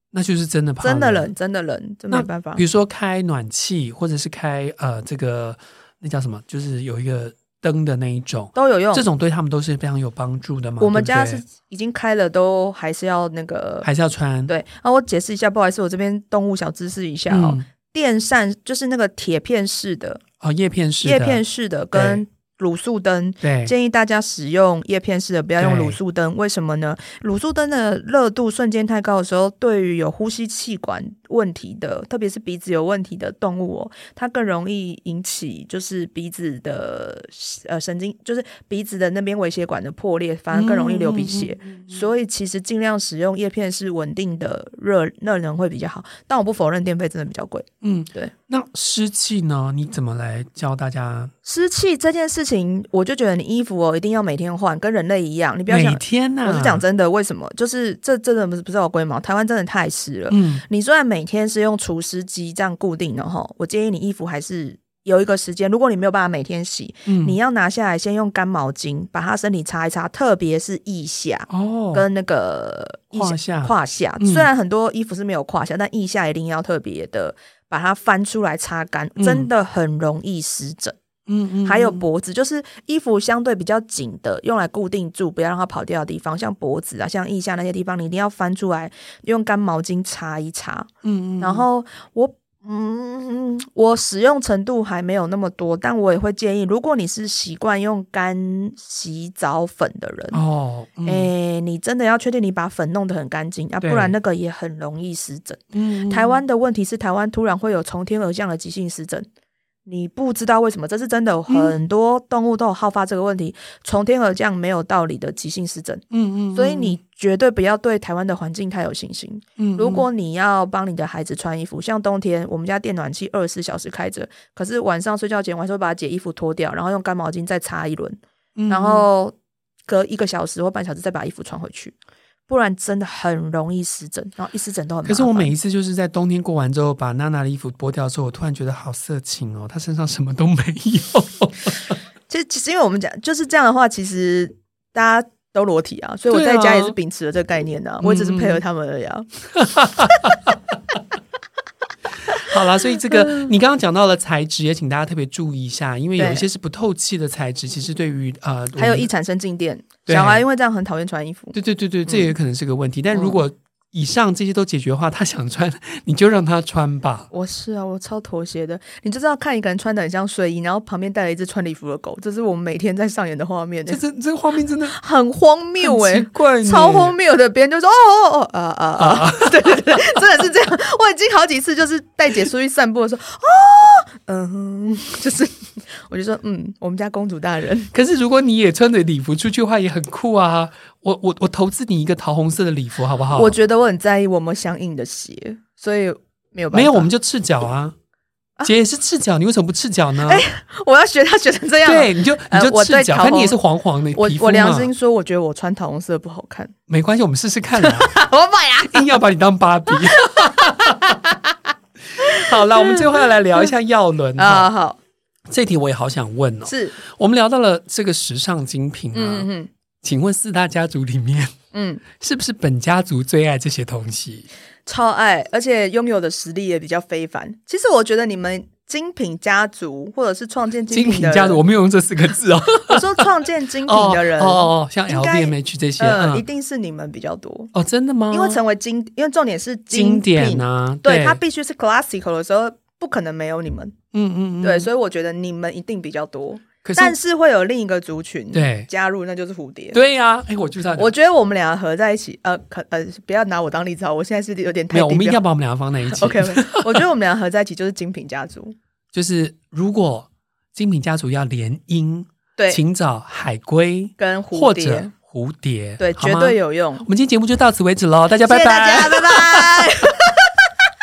那就是真的怕啊真的冷，真的冷，这那没办法比。如说开暖气，或者是开呃这个那叫什么，就是有一个灯的那一种，都有用这。种对他们都是非常有帮助的嘛。我们对不家对是已经开了，都还是要那个。还是要穿对，啊，我解释一下，不好意思，我这边动物小知识一下哦。嗯电扇就是那个铁片式的、哦叶片式的叶片式的跟卤素灯，对建议大家使用叶片式的，不要用对卤素灯。为什么呢？卤素灯的热度瞬间太高的时候，对于有呼吸器官问题的，特别是鼻子有问题的动物哦，它更容易引起就是鼻子的呃神经，就是鼻子的那边微血管的破裂，反而更容易流鼻血。嗯所以其实尽量使用叶片式稳定的热热能会比较好，但我不否认电费真的比较贵。嗯，对。那湿气呢？你怎么来教大家？湿气这件事情，我就觉得你衣服哦一定要每天换，跟人类一样，你不要每想天啊呢、我是讲，真的，为什么？就是这真的不是不是有龟毛，台湾真的太湿了。嗯你虽然每天是用除湿机这样固定的哈，我建议你衣服还是有一个时间，如果你没有办法每天洗，嗯，你要拿下来先用干毛巾把它身体擦一擦，特别是腋下。哦跟那个腋胯下胯下嗯虽然很多衣服是没有胯下，但腋下一定要特别的把它翻出来擦干，嗯真的很容易湿疹。嗯嗯，还有嗯脖子，就是衣服相对比较紧的，用来固定住，不要让它跑掉的地方，像脖子啊、像腋下那些地方，你一定要翻出来，用干毛巾擦一擦。嗯嗯，然后我。嗯，我使用程度还没有那么多，但我也会建议，如果你是习惯用干洗澡粉的人，哦，哎、嗯你真的要确定你把粉弄得很干净，啊，不对然那个也很容易湿疹。嗯嗯台湾的问题是，台湾突然会有从天而降的急性湿疹，你不知道为什么，这是真的嗯有，很多动物都有好发这个问题，从天而降没有道理的急性湿疹，嗯嗯，所以你绝对不要对台湾的环境太有信心。嗯，嗯如果你要帮你的孩子穿衣服，像冬天我们家电暖气二十四小时开着，可是晚上睡觉前我还是会把她姐衣服脱掉，然后用干毛巾再擦一轮，嗯然后隔一个小时或半小时再把衣服穿回去。不然真的很容易湿疹，然后一湿疹都很麻可烦。是我每一次就是在冬天过完之后，把娜娜的衣服剥掉之后，我突然觉得好色情哦，她身上什么都没有。 其实，其实因为我们讲就是这样的话，其实大家都裸体啊，所以我对在啊嗯家也是秉持了这个概念的、啊，我也只是配合他们而已啊。好啦，所以这个嗯你刚刚讲到了材质，也请大家特别注意一下，因为有一些是不透气的材质，其实对于呃，还有我们易产生静电，对小孩因为这样很讨厌穿衣服。对对对对，嗯这也可能是个问题。但如果以上这些都解决的话，他想穿你就让他穿吧。我是啊，我超妥协的。你就知道看一个人穿的很像睡衣，然后旁边带了一只穿礼服的狗，这是我们每天在上演的画面、这欸，这这个画面真的很荒谬哎、很奇怪呢，超荒谬的，别人就说哦哦哦啊啊啊， 对对对，真的是这样。我已经好几次就是带姐出去散步的时候，哦，嗯， 就是我就说嗯，我们家公主大人，可是如果你也穿着礼服出去的话，也很酷啊！我我我投资你一个桃红色的礼服，好不好？我觉得我很在意我们相应的鞋，所以没有办法没有，我们就赤脚啊。姐也是赤脚，你为什么不赤脚呢？ 我要学他学成这样啊。对，你就你哎呃就我赤对脚，桃反正你也红是黄黄的我皮肤我良嘛心说，我觉得我穿桃红色不好看。没 关系，我啊们试试 看啦。我买呀，硬要把你当芭比。 好啦，我们最后要来聊一下耀伦 啊，啊，好这题我也好想问哦。是，我们聊到了这个时尚精品啊，嗯嗯请问四大家族里面 嗯，是不是本家族最爱这些东西？超爱，而且拥有的实力也比较非凡。其实我觉得你们精品家族或者是创建精品的品家族，我没有用这四个 字哦。人，我说创建精 品的人，哦哦哦，像应该 LVMH 这些，嗯，一嗯，定是你们比较多，哦，真的吗？因为成为经，因为重点是经典呢，啊，对，它必须是 classical 的时候，不可能没有你们，嗯嗯嗯，对，所以我觉得你们一定比较多，可是但是会有另一个族群对加入，那就是蝴蝶，对呀，哎，我就知道，我觉得我们俩合在一起，呃，可呃，不要拿我当例子啊，我现在是有点太没有，我低们一定调要。把我们两个放在一起。 OK，我觉得我们俩合在一起就是精品家族。就是如果精品家族要联姻，对，请找海龟跟蝴或蝶者，蝴蝶，对，好绝吗对。有用。我们今天节目就到此为止喽，大家谢拜谢大拜。家，拜拜。